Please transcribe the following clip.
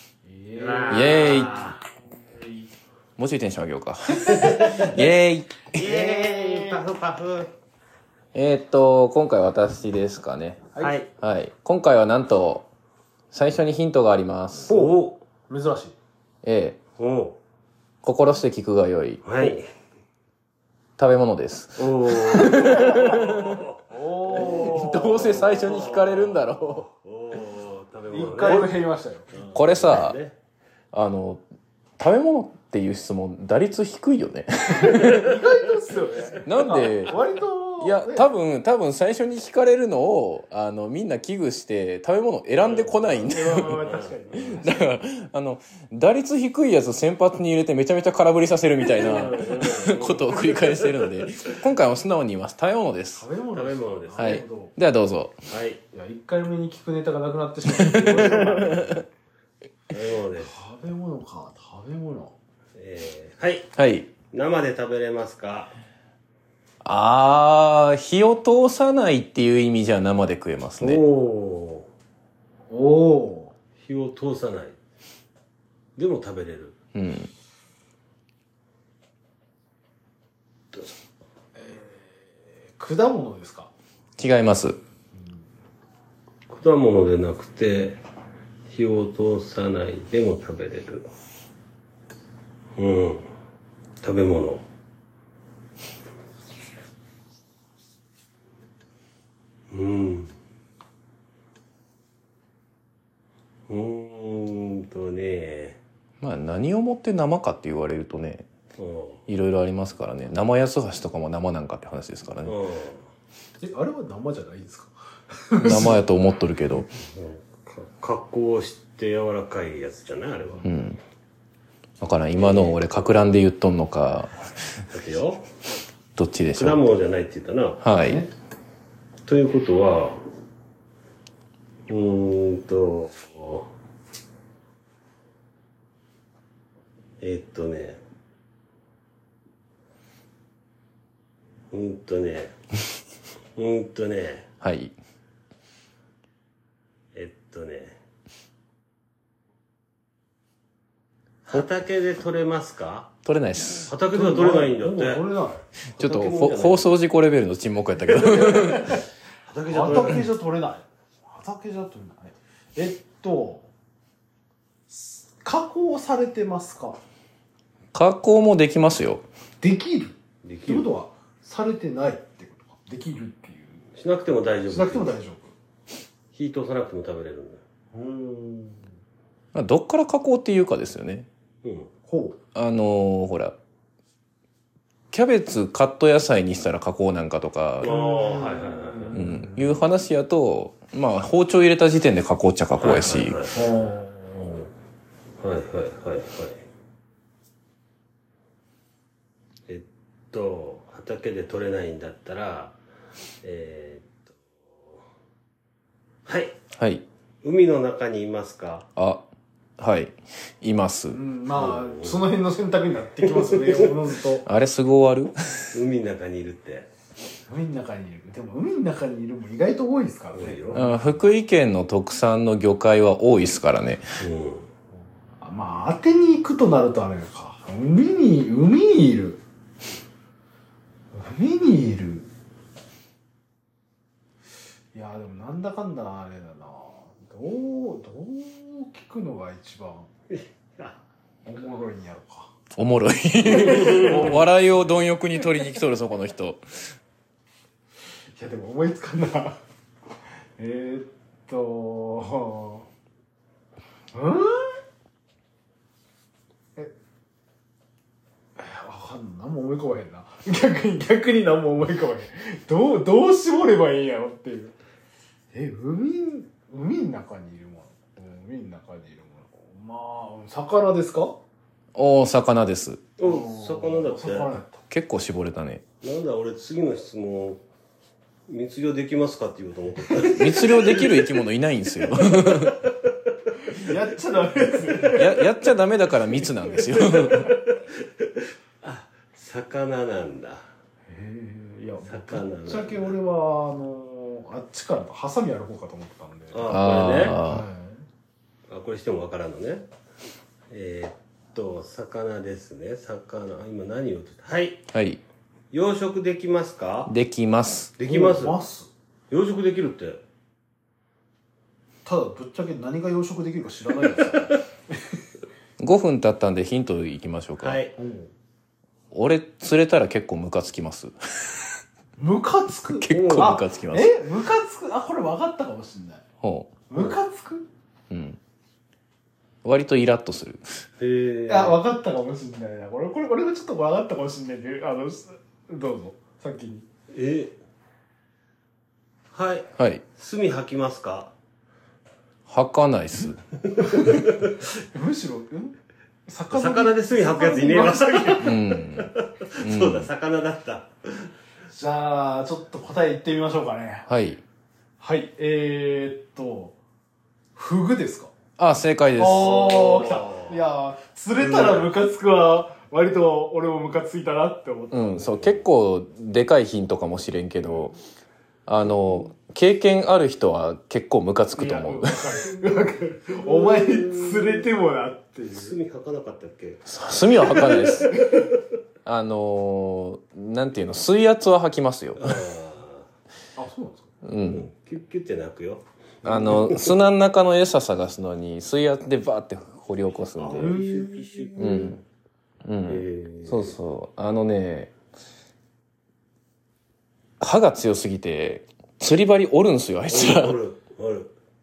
エーイもうちょいテンション上げよう か。イエーイイエーイパフパフえーっと、今回私ですかね。はい。はい。今回はなんと、最初にヒントがあります。お珍しい。ええ、おお心して聞くがよい。おはい。食べ物です。おおどうせ最初に聞かれるんだろお食べ一物ね。回目減りましたよ。う。これさ、ねあの、食べ物っていう質問、打率低いよ ね。ですよね。なんで、割と、いや、多分、多分最初に聞かれるのを、あの、みんな危惧して、食べ物選んでこないんで。まあまあまあ確か に。だから、あの、打率低いやつ先発に入れてめちゃめちゃ空振りさせるみたい なことを繰り返してるので、今回も素直に言います。食べ物です。食べ物食べ物ですはね。い。ではどうぞ。はい。いや、一回目に聞くネタがなくなってしまった。食食べ物です。べ物か、食べ物。えーはい。はい。生で食べれますかあー、火を通さないっていう意味じゃ生で食えますね。おおお火を通さない。でも食べれる。うん。ー。果物ですか違います。果物でなくて、火を通さない。でも食べれる。うん。食べ物。うん。うーんとね。まあ、何をもって生かって言われるとね、ういろいろありますからね。生安橋とかも生なんかって話ですからね。ん。うん。え、あれは生じゃないんですか生やと思っとるけど。か加工して柔らかいやつじゃないあれは。うん。わからん。今の俺、かく乱で言っとんのか、だってよ。どっちでし果ょう。物じゃないって言ったな。はい。ねということは、うーんと、えっとね、うーんとね、うーんとね、はい。えっとね、畑で取れますか取れないです。畑では取れないんだっもうて。取れない。ちょっと畑もほじゃない放送事故レベルの沈黙やったけど。 畑じゃ取れない。畑じゃ取れない。畑じゃ取れない。えっと、加工されてますか加工もできますよ。できるでっきてることは、されてないってことか。できるっていう。しなくても大丈夫。しなくても大丈火通さなくても食べれるんだよ。夫。うん。まあどっから加工っていうかですよね。うん。ほ。あのーほら、キャベツカット野菜にしたら加工なんかとかあ、あ、はいはいはいはい。うん、いう話やと、まあ、包丁入れた時点で加工っちゃ加工やし、はいはいはいうほはいはいはいはい。えっと、畑で取れないんだったら、えーっと、はい。はい。海の中にいますかあ、はい。いますう。ん、まあ、その辺の選択になってきますよ ね、おのずと。あれ、すぐ終わる海の中にいるって。海の中にいる。でも、海の中にいるも意外と多いですから多いね。よ。あ福井県の特産の魚介は多いですからね。うん。あまあ、当てに行くとなるとあれか。海に、海にいる。海にいる。いや、でもなんだかんだあれだな。どう、どう聞くのが一 番おもろいんやろか。おもろい。 笑いを貪欲に取りに来とる、そこの人。いや、でも思いつかんな。 えーっと、うんえ、えわかんない。何も思い浮かばへんな。逆に、逆に何も思い浮かばへん。どう、どう絞ればいいんやろっていう。え、海、海の中にいるもの。うん海の中にいるもの。まあ、魚ですかお魚です。お、魚だっ魚やて。った。結構絞れたね。なんだ俺次の質問、密漁できますかって言おうと思ってた。密漁できる生き物いないんですよ。 やっちゃダメですね。や、やっちゃダメだから密なん ですよ。魚なんだ。えーいや、魚ぶっちゃけ俺は、あのあっちからとハサミある方かと思ってたんで。あこれねあはあこれしてもわからんのねえーっと魚ですね魚あ今何を言ってたはいはい。養殖できますかできます。いできますます。養殖できるってただ、ぶっちゃけ何が養殖できるか知らないですよ。 5分経ったんでヒントいきましょうか。はいうん俺、釣れたら結構ムカつきます。 ムカつく結構ムカつきますあえムカつくあ、これ分かったかもしんない。ほムカつくう。うん。割とイラッとする。へえあ、分かったかもしんないな。これ、これ、俺もちょっと分かったかもしんないけど、あの、すどうぞ、先に。えはいはい。墨吐きますか吐かないっす。むしろ、うん魚魚で墨吐くやついねえわ魚うん。そうだ魚だったじゃあ、ちょっと答え言ってみましょうかね。はい。はい、えー、っと、フグですかあ、正解です。おおーー、来た。いやー、釣れたらムカつくは、割と俺もムカついたなって思った。うん、そう、結構でかいヒントかもしれんけど、あの、経験ある人は結構ムカつくと思うい。 やわかるわかるお前釣れてもなっていう。墨吐かなかったっけ墨は吐かないです。あのー、なんていうの、水圧は吐きますよ。あああ、そうなんですかうん。キュッキュッて泣くよあの、砂の中の餌探すのに、水圧でバーって掘り起こすん一で。瞬一瞬うん。うん。えそうそう。あのね、歯が強すぎて、釣り針折るんすよ、あいつー、あら。るある